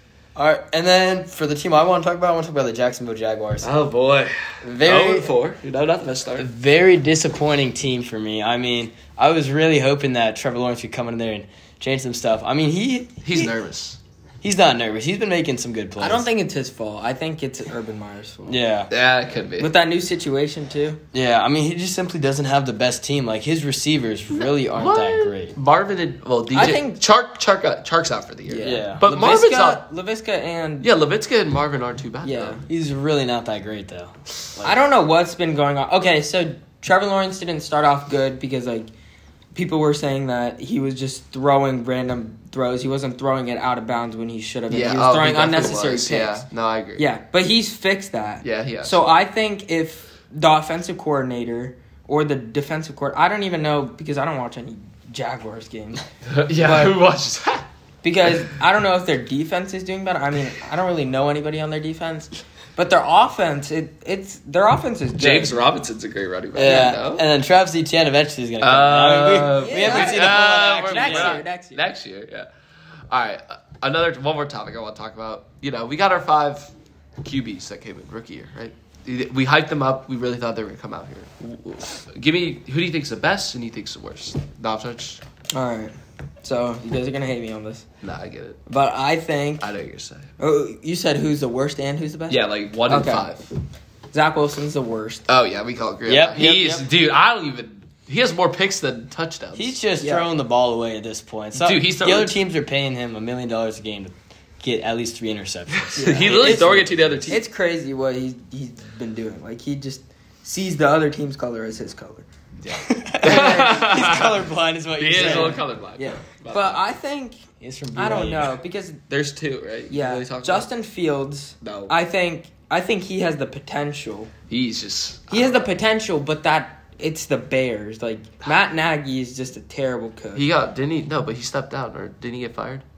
All right, and then for the team I want to talk about, I want to talk about the Jacksonville Jaguars. Oh boy. Zero Oh, Very, and four. You know, not the best start. very disappointing team for me. I mean, I was really hoping that Trevor Lawrence would come in there and change some stuff. I mean, he He's he- nervous. He's not nervous. He's been making some good plays. I don't think it's his fault. I think it's Urban Meyer's fault. Yeah, Yeah, it could be. With that new situation too. yeah. I mean, he just simply doesn't have the best team. Like his receivers really aren't that What? great. Marvin and well, DJ. I think- Chark Chark got- Chark's out for the year. Yeah. But Marvin's Laviska, not- Laviska and Yeah, Levitska and Marvin aren't too bad. Yeah. He's really not that great though. I don't know what's been going on. Okay, so Trevor Lawrence didn't start off good because like people were saying that he was just throwing random throws. He wasn't throwing it out of bounds when he should have. though. been. Yeah, he was oh, throwing definitely unnecessary was. picks. Yeah, Yeah. no, I agree. but he's fixed that. yeah, yeah. So I think if the offensive coordinator or the defensive court, I don't even know because I don't watch any Jaguars games yeah, but- who watches that? because I don't know if their defense is doing better. I mean, I don't really know anybody on their defense, but their offense, it it's their offense is good. James Robinson's a great running back. Yeah, you know? and then Travis Etienne eventually is gonna come. in. I mean, we, we yeah. haven't seen a full action. Uh, we're- Next yet. we're- year, next year. Uh, Next year, yeah. All right, uh, another one more topic I want to talk about. You know, we got our five QBs that came in rookie year, right? We hyped them up. We really thought they were gonna come out here. Give me who do you think's the best and who do you think's the worst? Not touch. All right. So you guys are gonna hate me on this, Nah, I get it. but I think I know what you're saying. oh, you said who's the worst and who's the best. Yeah, like one Okay. in five. Zach Wilson's the worst. Oh yeah, we call it great. Yep, yep, he's yep. dude. I don't even. He has more picks than touchdowns. He's just Yeah. throwing the ball away at this point. So Dude, he's the throwing- other teams are paying him a million dollars a game to get at least three interceptions. he literally It's- throwing it to the other team. It's crazy what he's he's been doing. Like he just sees the other team's color as his color. He's colorblind, is what he you're is a saying. little colorblind. Yeah, but uh, I think He's from I don't BYU. know because there's two, right? You yeah, really talking Justin Fields. about- no, I think I think he has the potential. he's just He has the potential, but that it's the Bears. Like Matt Nagy is just a terrible coach. He got didn't he? No, but he stepped down or didn't he get fired?